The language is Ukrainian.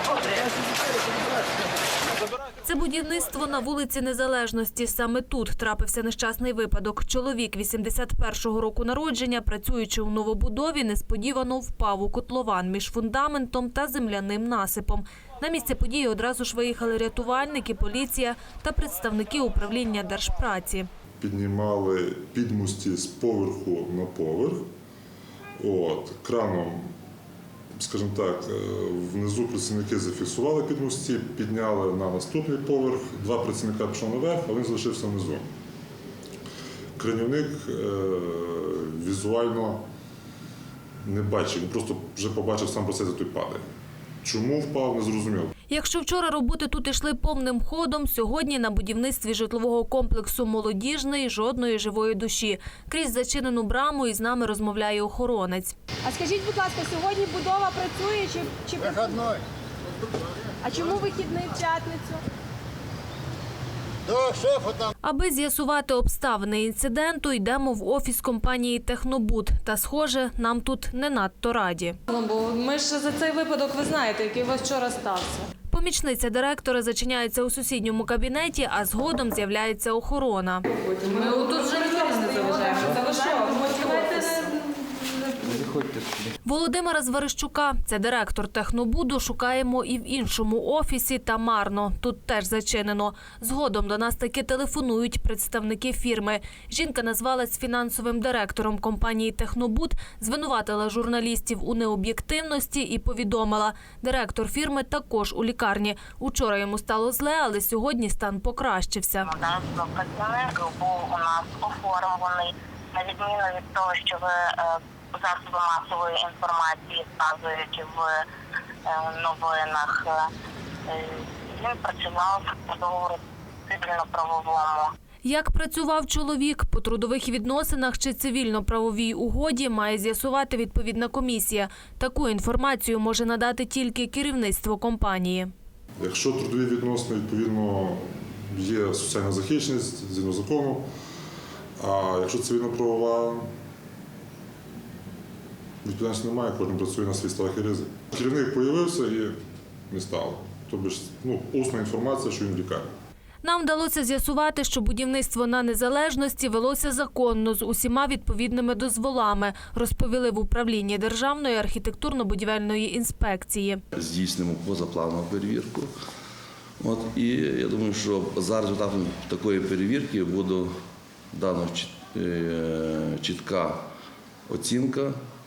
Будівництво на вулиці Незалежності. Саме тут трапився нещасний випадок. Чоловік 81-го року народження, працюючи у новобудові, несподівано впав у котлован між фундаментом та земляним насипом. На місце події одразу ж виїхали рятувальники, поліція та представники управління держпраці. піднімали підмості з поверху на поверх. От, краном, скажімо так, е, внизу працівники зафіксували підмості, підняли на наступний поверх. Два працівника пішли наверх, а він залишився внизу. Кранівник е, візуально не бачив, він просто вже побачив сам процес, той падає. Чому впав, не зрозумів. Якщо вчора роботи тут ішли повним ходом, сьогодні на будівництві житлового комплексу молодіжний жодної живої душі. Крізь зачинену браму із нами розмовляє охоронець. А скажіть, будь ласка, сьогодні будова працює чи, чи... Вихідний. а чому вихідний в п'ятницю? Аби з'ясувати обставини інциденту, йдемо в офіс компанії Технобуд. Та, схоже, нам тут не надто раді. Ну, бо ми ж за цей випадок, ви знаєте, який у вас вчора стався. Помічниця директора зачиняється у сусідньому кабінеті, а згодом з'являється охорона. Ми тут вже не заважаємо. Це ви що? Давайте Володимира Зварищука, це директор Технобуду, шукаємо і в іншому офісі та марно. Тут теж зачинено. Згодом до нас таки телефонують представники фірми. Жінка назвалась фінансовим директором компанії Технобуд, звинуватила журналістів у необ'єктивності і повідомила, директор фірми також у лікарні. Учора йому стало зле, але сьогодні стан покращився. Данського працівник був у нас оформлений, на відміну від того, що ви е, засоби масової інформації вказують в е, новинах. Е, Він працював по договору цивільно-правовому. Як працював чоловік по трудових відносинах чи цивільно-правовій угоді, має з'ясувати відповідна комісія. Таку інформацію може надати тільки керівництво компанії. Якщо трудові відносини відповідно є соціальна захищеність згідно закону, а якщо цивільно правова, відповідальності немає, кожен працює на свій страх і ризик. Керівник з'явився і не стало. Тобто ж, ну, усна інформація, що він в лікарні. Нам вдалося з'ясувати, що будівництво на незалежності велося законно з усіма відповідними дозволами, розповіли в управлінні Державної архітектурно-будівельної інспекції. здійснимо позапланову перевірку. От, і я думаю, що за результатом такої перевірки буде дана е, чітка оцінка,